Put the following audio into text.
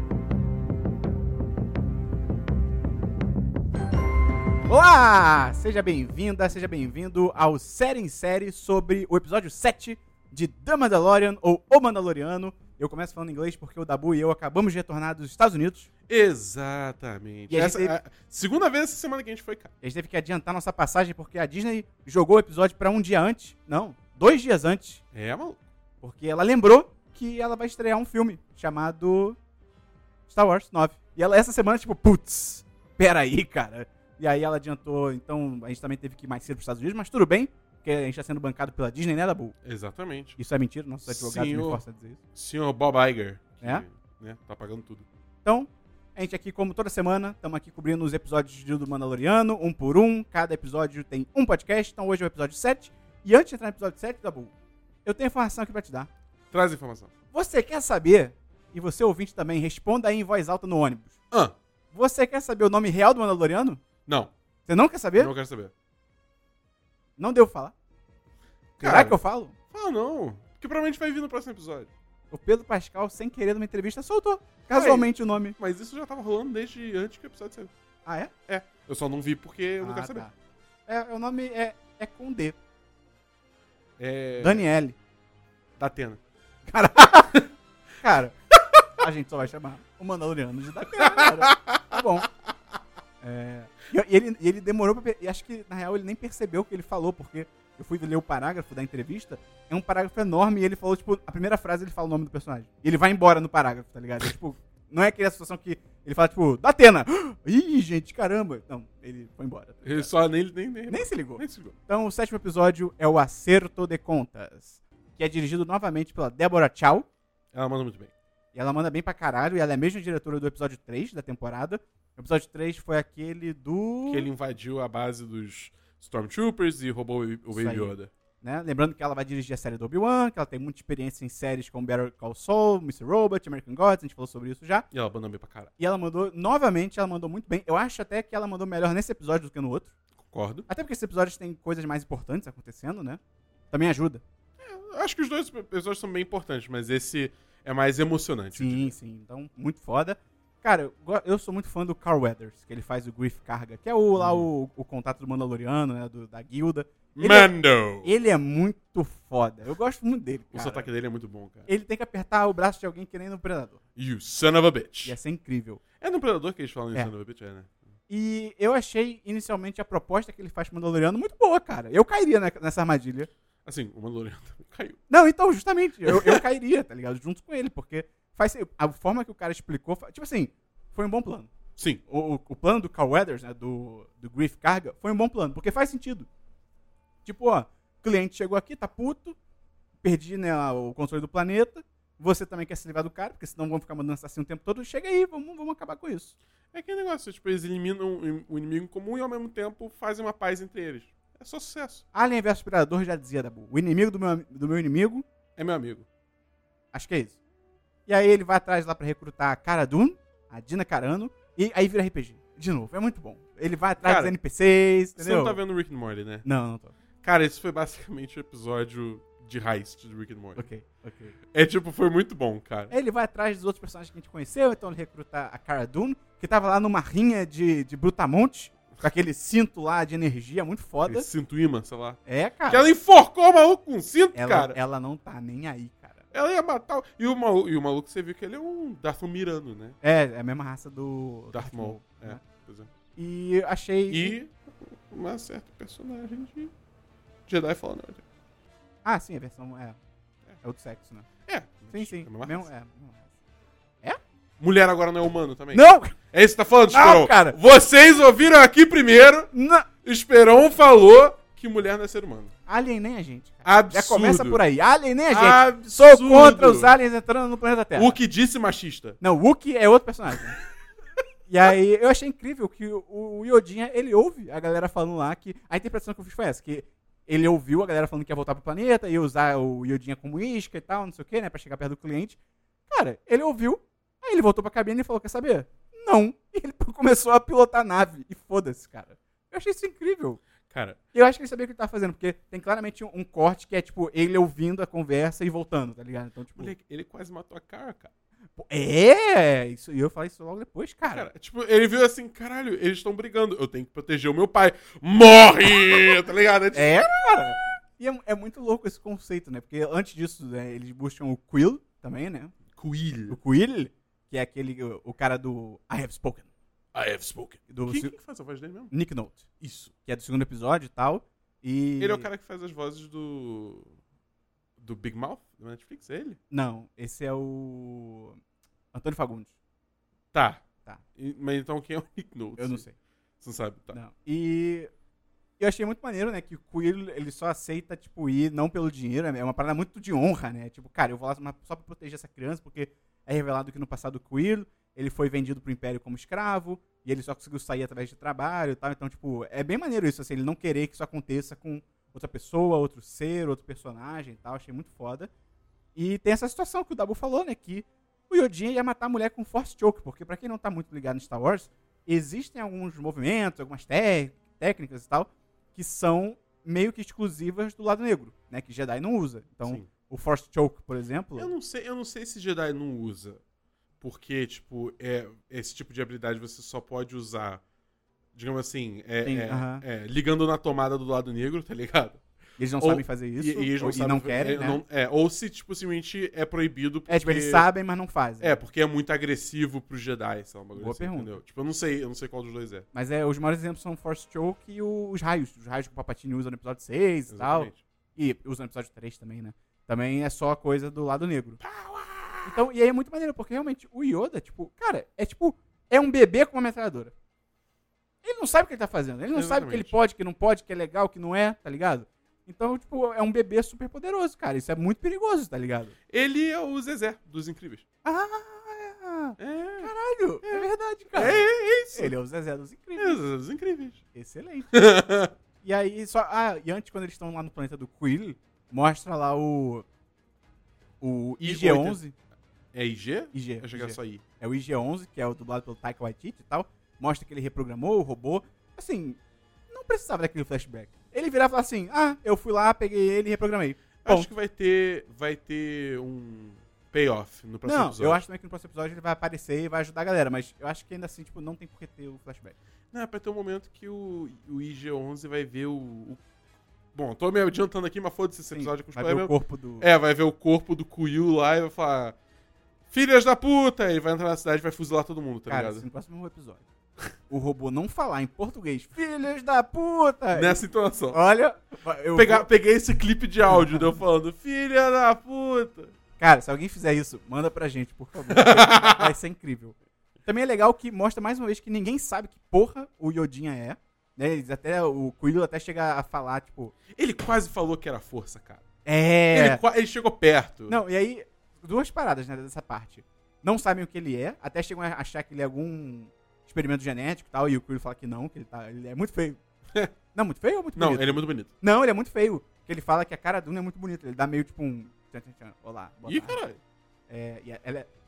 Olá! Seja bem-vinda, seja bem-vindo ao Série em Série sobre o episódio 7 de The Mandalorian ou O Mandaloriano. Eu começo falando inglês porque o Dabu e eu acabamos de retornar dos Estados Unidos. Exatamente. E a Essa- é gente- a- segunda vez essa semana que a gente foi cá. A gente teve que adiantar nossa passagem porque a Disney jogou o episódio pra um dia antes. Não, dois dias antes. É, maluco. Porque ela lembrou que ela vai estrear um filme chamado Star Wars 9. E ela essa semana, tipo, putz, peraí, cara. E aí ela adiantou, então a gente também teve que ir mais cedo pros Estados Unidos, mas tudo bem, porque a gente tá sendo bancado pela Disney, né, Dabu? Exatamente. Isso é mentira, nossos advogados me Senhor. forçam a dizer isso. Senhor Bob Iger. que, É? né, tá pagando tudo. Então, a gente aqui, como toda semana, estamos aqui cobrindo os episódios de do Mandaloriano, um por um. Cada episódio tem um podcast, então hoje é o episódio 7. E antes de entrar no episódio 7, Dabu, eu tenho informação aqui pra te dar. Traz informação. Você quer saber, e você ouvinte também, responda aí em voz alta no ônibus. Ah, Você quer saber o nome real do Mandaloriano? não. Você não quer saber? Não, Não quero saber. devo falar. Cara, Será que eu falo? Fala não. Que provavelmente vai vir no próximo episódio. O Pedro Pascal, sem querer, numa entrevista, soltou casualmente o nome. Mas isso já tava rolando desde antes que o episódio saiu. Ah, é? É. Eu só não vi porque eu não Ah, quero saber. tá. É, o nome é, é com D. É. Daniele. Da Atena. Cara, a gente só vai chamar o Mandaloriano de Datena, cara. Tá bom. É, e, e ele, e ele demorou pra. per- e Acho que, na real, ele nem percebeu o que ele falou, porque eu fui ler o parágrafo da entrevista. É um parágrafo enorme e ele falou, tipo, a primeira frase ele fala o nome do personagem. E ele vai embora no parágrafo, tá ligado? É, tipo, não é aquela situação que ele fala, tipo, Datena! Ih, gente, caramba! Não, ele foi embora. Ele só nem. Nem, nem, Nem se ligou. É. nem se ligou. Então, o sétimo episódio é o Acerto de Contas, que é dirigido novamente pela Débora Chow. Ela manda muito bem. E ela manda bem pra caralho, e ela é a mesma diretora do episódio 3 da temporada. O episódio 3 foi aquele do. Que ele invadiu a base dos Stormtroopers e roubou o Baby- o Isso aí. Baby Yoda. né? Lembrando que ela vai dirigir a série do Obi-Wan, que ela tem muita experiência em séries como Better Call Saul, Mr. Robot, American Gods, a gente falou sobre isso já. E ela manda bem pra caralho. E ela mandou, novamente, ela mandou muito bem. Eu acho até que ela mandou melhor nesse episódio do que no outro. Concordo. Até porque esses episódios têm coisas mais importantes acontecendo, né? Também ajuda. Acho que os dois episódios são bem importantes, mas esse é mais emocionante. eu Sim, diria. sim. Então, muito foda. Cara, eu go- eu sou muito fã do Carl Weathers, que ele faz o Griff Carga, que é o, lá o, o contato do Mandaloriano, né? do- da guilda. Ele é- Mando! Ele é muito foda. Eu gosto muito dele. O cara. sotaque dele é muito bom, cara. Ele tem que apertar o braço de alguém que nem no Predador. You son of a bitch. Ia ser incrível. É no Predador que eles falam É. You son of a bitch, é, né? E eu achei inicialmente a proposta que ele faz pro Mandaloriano muito boa, cara. Eu cairia na- nessa armadilha. Assim, o Mandaloriano também caiu. Não, então, justamente, eu, eu cairia, tá ligado? Junto com ele, porque faz sen- a forma que o cara explicou, fa- tipo assim, foi um bom plano. Sim, O, o- o plano do Carl Weathers, né, do, do Griff Carga, foi um bom plano, porque faz sentido. Tipo, ó, o cliente chegou aqui, tá puto, perdi né, o controle do planeta, você também quer se livrar do cara, porque senão vão ficar mandando assassino o tempo todo, chega aí, vamos, vamos acabar com isso. é aquele negócio, tipo, eles eliminam o inimigo em comum e ao mesmo tempo fazem uma paz entre eles. É só sucesso. Alien vs Predador já dizia, Dabu, o inimigo do meu, am- do meu inimigo, É meu amigo. acho que é isso. E aí ele vai atrás lá pra recrutar a Cara Dune, a Dina Carano, e aí vira RPG. De novo, é muito bom. Ele vai atrás Cara, dos NPCs, Você entendeu? não tá vendo Rick and Morty, né? Não, não tô. Cara, esse foi basicamente o episódio de heist de Rick and Morty. Ok, ok. É É tipo, foi muito bom, cara. Aí ele vai atrás dos outros personagens que a gente conheceu, então ele recruta a Cara Dune, que tava lá numa rinha de, de Brutamonte, com aquele cinto lá de energia muito foda. Esse cinto imã, sei lá. É, Que cara. ela enforcou o maluco com um cinto, Ela, cara. ela não tá nem aí, cara. Ela ia matar. o- E o, malu... e o maluco, você viu que ele é um Darth Mirano, né? É, é a mesma raça do. Darth Maul. né? É, pois é. E eu achei. E uma certa personagem de Jedi Fallen Order. Ah, sim, a versão. É. É outro sexo, né? É. Sim, sim. É a mesma Mesmo- raça. é, mesma raça. Mulher agora não é humano também. Não! É isso que tá falando, Não, Esperon? cara. Vocês ouviram aqui primeiro. Não! Esperon falou que mulher não é ser humano. Alien nem a gente, cara. Absurdo. Já começa por aí. Alien nem a gente. Absurdo. Sou contra os aliens entrando no planeta Terra. O que disse machista. Não, Wookie é outro personagem. e aí, eu achei incrível que o, o Iodinha, ele ouve a galera falando lá que. A interpretação que eu fiz foi essa, que ele ouviu a galera falando que ia voltar pro planeta, ia usar o Iodinha como isca e tal, não sei o que, né? Pra chegar perto do cliente. Cara, ele ouviu. Aí Aí ele voltou pra cabine e falou: Quer saber? Não. E ele começou a pilotar a nave. E foda-se, cara. Eu achei isso incrível. Cara, E eu acho que ele sabia o que ele tava fazendo, porque tem claramente um, um corte que é, tipo, ele ouvindo a conversa e voltando, tá ligado? Então, tipo. moleque, ele quase matou a cara, cara. pô, É! Isso, e eu falei isso logo depois, cara. Cara, tipo, ele viu assim, caralho, eles estão brigando. Eu tenho que proteger o meu pai. Morre! tá ligado? É tipo, É, cara. E é, é muito louco esse conceito, né? Porque antes disso, né, eles buscam o Quill também, né? Quill. O Quill, que é aquele, o, o cara do I Have Spoken, I have spoken. do Quem, se- quem faz a voz dele mesmo? Nick Note. Isso. Que é do segundo episódio e tal. E... Ele é o cara que faz as vozes do. Do Big Mouth? Do Netflix? É ele? Não, esse é o. Antônio Fagundes. Tá. Tá. E- mas então quem é o Nick Nolte? Eu não sei. Você não sabe? Tá. Não. E eu achei muito maneiro, né? Que o Quill, ele só aceita, tipo, ir não pelo dinheiro. É uma parada muito de honra, né? Tipo, cara, eu vou lá mas só pra proteger essa criança, porque é revelado que no passado o Quill, ele foi vendido pro Império como escravo, e ele só conseguiu sair através de trabalho e tal. Então, tipo, é bem maneiro isso, assim, ele não querer que isso aconteça com outra pessoa, outro ser, outro personagem e tal. Achei muito foda. E tem essa situação que o Dabu falou, né? Que o Yodinha ia matar a mulher com Force Choke, porque pra quem não tá muito ligado no Star Wars, existem alguns movimentos, algumas tec- técnicas e tal, que são meio que exclusivas do lado negro, né? Que Jedi não usa. Então, Sim. o Force Choke, por exemplo. Eu não sei, eu não sei se Jedi não usa. Porque, tipo, é, esse tipo de habilidade você só pode usar, digamos assim, é- Sim, é- aham. é, ligando na tomada do lado negro, tá ligado? Eles não Ou- sabem fazer isso, e, e eles não ou- e sabem- não querem, é, né? não- é, ou se, tipo, simplesmente é proibido porque... É, tipo, eles sabem, mas não fazem. É, porque é muito agressivo pro Jedi, sei lá, uma coisa Boa assim, pergunta. entendeu? Tipo, eu não sei, eu não sei qual dos dois é. Mas é, os maiores exemplos são o Force Choke e o- os raios. Os raios que o Papatini usa no episódio 6 e tal. Exatamente. E usa no episódio 3 também, né? Também é só coisa do lado negro. Então, e aí é muito maneiro, porque realmente o Yoda, tipo, cara, é tipo, é um bebê com uma metralhadora. Ele não sabe o que ele tá fazendo, ele não sabe o que ele Exatamente. pode, o que não pode, o que é legal, o que não é, tá ligado? Então, tipo, é um bebê super poderoso, cara. Isso é muito perigoso, tá ligado? Ele é o Zezé dos Incríveis. Ah, É, é, caralho, é verdade, cara. é isso. Ele é o Zezé dos É Incríveis. o Zezé dos Incríveis. Excelente. E aí, só. Ah, e antes, quando eles estão lá no planeta do Quill, mostra lá o. O E IG-11. é IG? IG, Eu achei que era IG. só I. É o IG-11, que é o dublado pelo Taika Waititi e tal. Mostra que ele reprogramou o robô. Assim, não precisava daquele flashback. Ele virava e falava assim, ah, eu fui lá, peguei ele e reprogramei. Bom. Acho que vai ter, vai ter um payoff no próximo não, episódio. eu acho também que no próximo episódio ele vai aparecer e vai ajudar a galera. Mas eu acho que ainda assim, tipo, não tem por que ter o flashback. Não, é pra ter um momento que o, o IG-11 vai ver o, o- Bom, tô me adiantando aqui, mas foda-se esse Sim, episódio com os vai ver o problemas. corpo do... É, vai ver o corpo do Kuyu lá e vai falar. Filhas da puta! E vai entrar na cidade e vai fuzilar todo mundo, tá Cara, ligado? assim, no próximo episódio. o robô não falar em português, filhos da puta! Nessa entonação. Olha, eu Pegar- vou- Peguei esse clipe de áudio, deu falando, filha da puta! Cara, se alguém fizer isso, manda pra gente, por favor. porque Vai ser incrível. Também é legal que mostra mais uma vez que ninguém sabe que porra o Yodinha é. Né? Eles até, o Quill até chega a falar, tipo, Ele quase falou que era força, cara. Ele, é. qua- ele chegou perto. Não, e aí, duas paradas né, dessa parte. Não sabem o que ele é, até chegam a achar que ele é algum experimento genético e tal, e o Quill fala que não, que ele, tá, ele é muito feio. não, muito feio ou muito Não, bonito? ele é muito bonito. Não, ele é muito feio. Porque ele fala que a cara do é muito bonita. Ele dá meio tipo um. Tchan, tchan, tchan. Olá, boa Ih, tarde. caralho. É, e ela é.